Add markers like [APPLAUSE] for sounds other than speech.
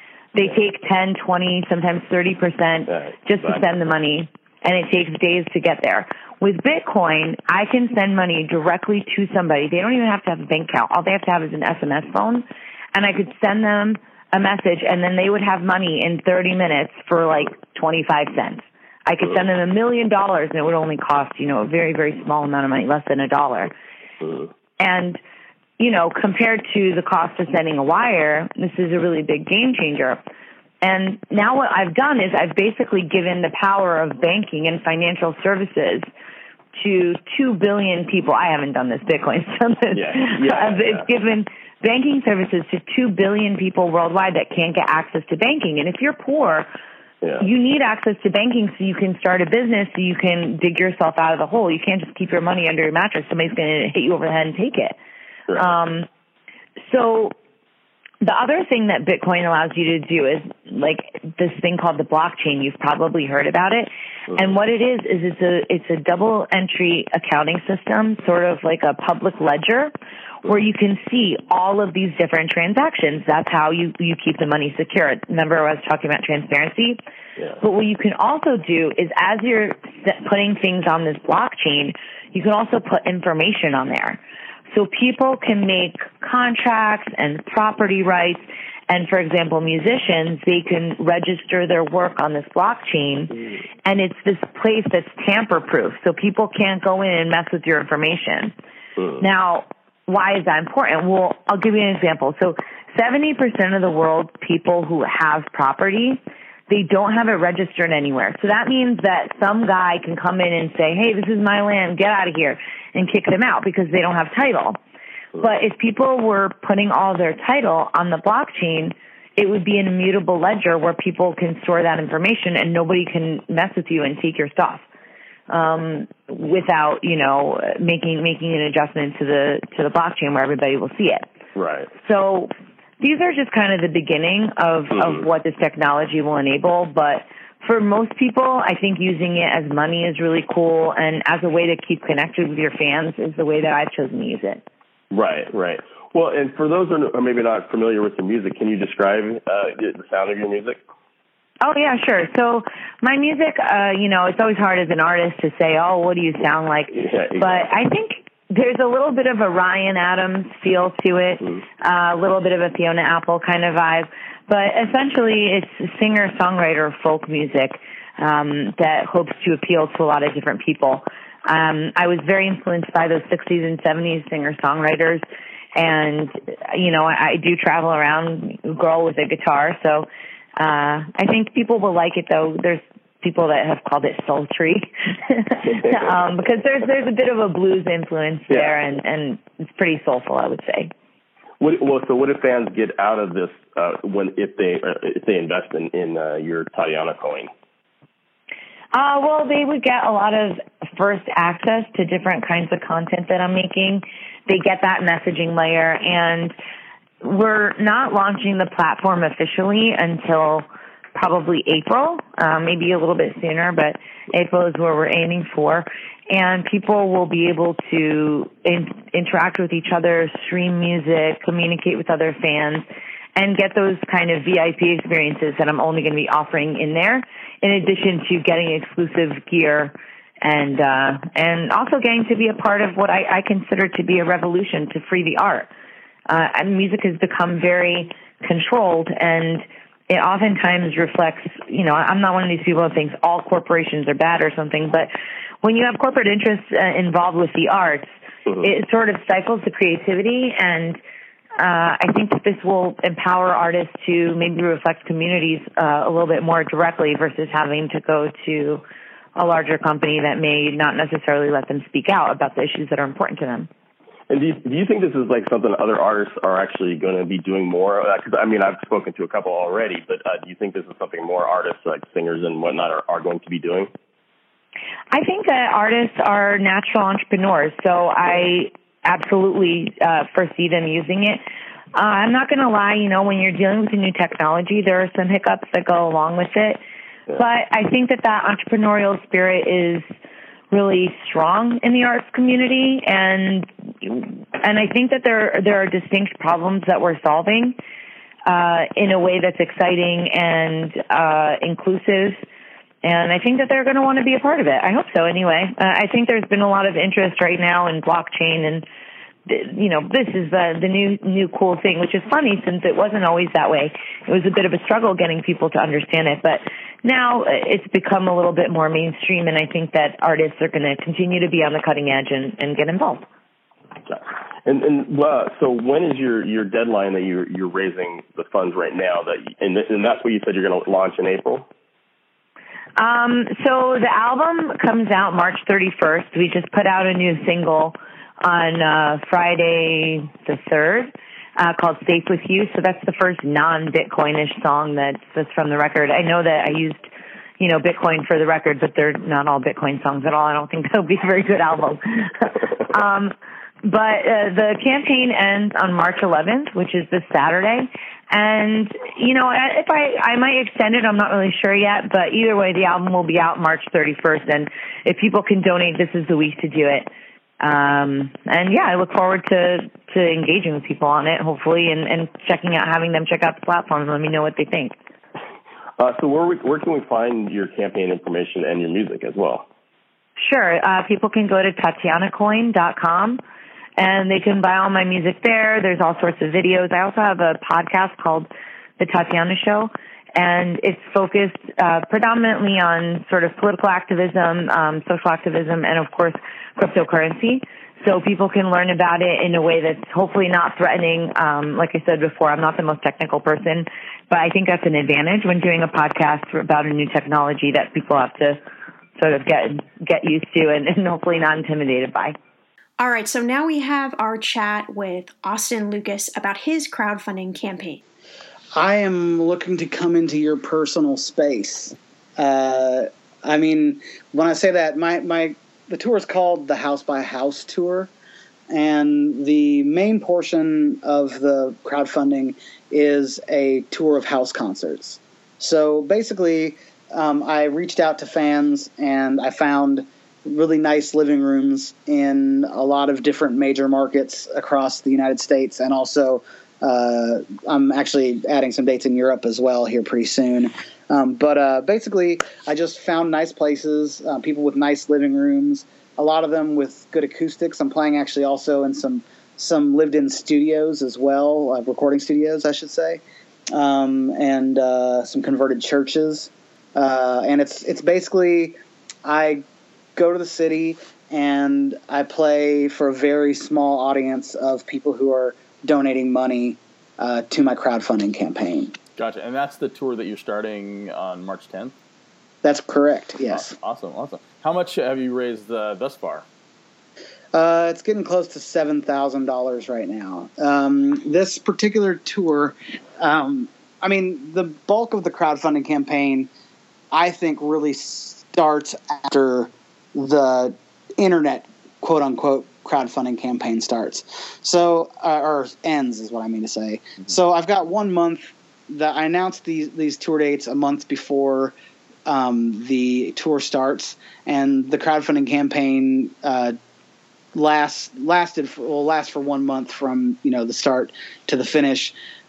They take 10, 20, sometimes 30% just to send the money and it takes days to get there. With Bitcoin, I can send money directly to somebody. They don't even have to have a bank account. All they have to have is an SMS phone and I could send them a message and then they would have money in 30 minutes for like 25 cents. I could send them a million dollars and it would only cost, you know, a very, very small amount of money, less than a dollar. And, you know, compared to the cost of sending a wire, this is a really big game changer. And now what I've done is I've basically given the power of banking and financial services to two billion people. I haven't done this. Bitcoin [LAUGHS] done this. Yeah, yeah, [LAUGHS] it's yeah. given banking services to two billion people worldwide that can't get access to banking. And if you're poor, Yeah. you need access to banking so you can start a business, so you can dig yourself out of the hole. You can't just keep your money under your mattress. Somebody's going to hit you over the head and take it. Right. Um, so the other thing that Bitcoin allows you to do is like this thing called the blockchain. You've probably heard about it. And what it is is it's a it's a double entry accounting system, sort of like a public ledger, where you can see all of these different transactions. That's how you you keep the money secure. Remember, I was talking about transparency. Yeah. But what you can also do is as you're putting things on this blockchain, you can also put information on there. So people can make contracts and property rights. And for example, musicians, they can register their work on this blockchain mm. and it's this place that's tamper proof. So people can't go in and mess with your information. Mm. Now, why is that important? Well, I'll give you an example. So 70% of the world people who have property, they don't have it registered anywhere. So that means that some guy can come in and say, hey, this is my land, get out of here, and kick them out because they don't have title. But if people were putting all their title on the blockchain, it would be an immutable ledger where people can store that information and nobody can mess with you and take your stuff um, without, you know, making making an adjustment to the to the blockchain where everybody will see it. Right. So these are just kind of the beginning of, of what this technology will enable. But for most people, I think using it as money is really cool and as a way to keep connected with your fans is the way that I've chosen to use it. Right. Right. Well, and for those who are maybe not familiar with your music, can you describe uh, the sound of your music? Oh yeah, sure. So my music, uh, you know, it's always hard as an artist to say, oh, what do you sound like? Yeah, exactly. But I think there's a little bit of a Ryan Adams feel to it, uh, a little bit of a Fiona Apple kind of vibe. But essentially, it's singer songwriter folk music um, that hopes to appeal to a lot of different people. Um, I was very influenced by those 60s and 70s singer songwriters. And, you know, I, I do travel around, girl with a guitar. So uh, I think people will like it though. There's people that have called it sultry [LAUGHS] [LAUGHS] um, because there's there's a bit of a blues influence Yeah. there, and and it's pretty soulful, I would say. What, well, so what do fans get out of this uh, when if they uh, if they invest in in uh, your Tatiana coin? Uh, well, they would get a lot of first access to different kinds of content that I'm making. They get that messaging layer, and we're not launching the platform officially until probably April, uh, maybe a little bit sooner, but April is where we're aiming for. And people will be able to in- interact with each other, stream music, communicate with other fans, and get those kind of VIP experiences that I'm only going to be offering in there, in addition to getting exclusive gear and uh, and also getting to be a part of what I, I consider to be a revolution to free the art. Uh, and music has become very controlled and it oftentimes reflects, you know, I'm not one of these people that thinks all corporations are bad or something, but when you have corporate interests uh, involved with the arts, it sort of stifles the creativity and uh, I think that this will empower artists to maybe reflect communities uh, a little bit more directly versus having to go to a larger company that may not necessarily let them speak out about the issues that are important to them. And do you, do you think this is like something other artists are actually going to be doing more? Because uh, I mean, I've spoken to a couple already, but uh, do you think this is something more artists, like singers and whatnot, are, are going to be doing? I think that artists are natural entrepreneurs, so I absolutely uh, foresee them using it. Uh, I'm not going to lie, you know, when you're dealing with a new technology, there are some hiccups that go along with it. Yeah. But I think that that entrepreneurial spirit is really strong in the arts community and and I think that there there are distinct problems that we're solving uh, in a way that's exciting and uh, inclusive. And I think that they're going to want to be a part of it. I hope so. Anyway, uh, I think there's been a lot of interest right now in blockchain and you know, this is the the new new cool thing, which is funny since it wasn't always that way. It was a bit of a struggle getting people to understand it, but now it's become a little bit more mainstream, and I think that artists are going to continue to be on the cutting edge and, and get involved. And and uh, so when is your your deadline that you're you're raising the funds right now? That and and that's what you said you're going to launch in April. Um, so the album comes out March 31st. We just put out a new single on uh, Friday the 3rd uh, called Safe With You. So that's the first non-Bitcoinish song that's, that's from the record. I know that I used, you know, Bitcoin for the record, but they're not all Bitcoin songs at all. I don't think that'll be a very good album. [LAUGHS] um, but uh, the campaign ends on March 11th, which is this Saturday. And, you know, if I, I might extend it, I'm not really sure yet, but either way, the album will be out March 31st. And if people can donate, this is the week to do it. Um, and yeah, I look forward to, to engaging with people on it, hopefully, and, and checking out, having them check out the platform and let me know what they think. Uh, so where, we, where can we find your campaign information and your music as well? Sure. Uh, people can go to TatianaCoin.com and they can buy all my music there. There's all sorts of videos. I also have a podcast called The Tatiana Show and it's focused uh, predominantly on sort of political activism, um, social activism, and of course cryptocurrency. So people can learn about it in a way that's hopefully not threatening. Um, like I said before, I'm not the most technical person, but I think that's an advantage when doing a podcast about a new technology that people have to sort of get get used to and, and hopefully not intimidated by. All right, so now we have our chat with Austin Lucas about his crowdfunding campaign. I am looking to come into your personal space. Uh, I mean, when I say that, my, my the tour is called the House by House Tour, and the main portion of the crowdfunding is a tour of house concerts. So basically, um, I reached out to fans and I found really nice living rooms in a lot of different major markets across the United States and also uh, I'm actually adding some dates in Europe as well here pretty soon. Um, but uh, basically, I just found nice places, uh, people with nice living rooms, a lot of them with good acoustics. I'm playing actually also in some some lived-in studios as well, uh, recording studios, I should say, um, and uh, some converted churches. Uh, and it's it's basically I go to the city and I play for a very small audience of people who are donating money uh, to my crowdfunding campaign. Gotcha. And that's the tour that you're starting on March 10th? That's correct, yes. Awesome, awesome. How much have you raised uh, thus far? Uh, it's getting close to $7,000 right now. Um, this particular tour, um, I mean, the bulk of the crowdfunding campaign, I think, really starts after the internet, quote unquote, crowdfunding campaign starts. So, uh, or ends is what I mean to say. Mm-hmm. So I've got one month that I announced these these tour dates a month before um, the tour starts, and the crowdfunding campaign uh, last lasted for, will last for one month from you know the start to the finish.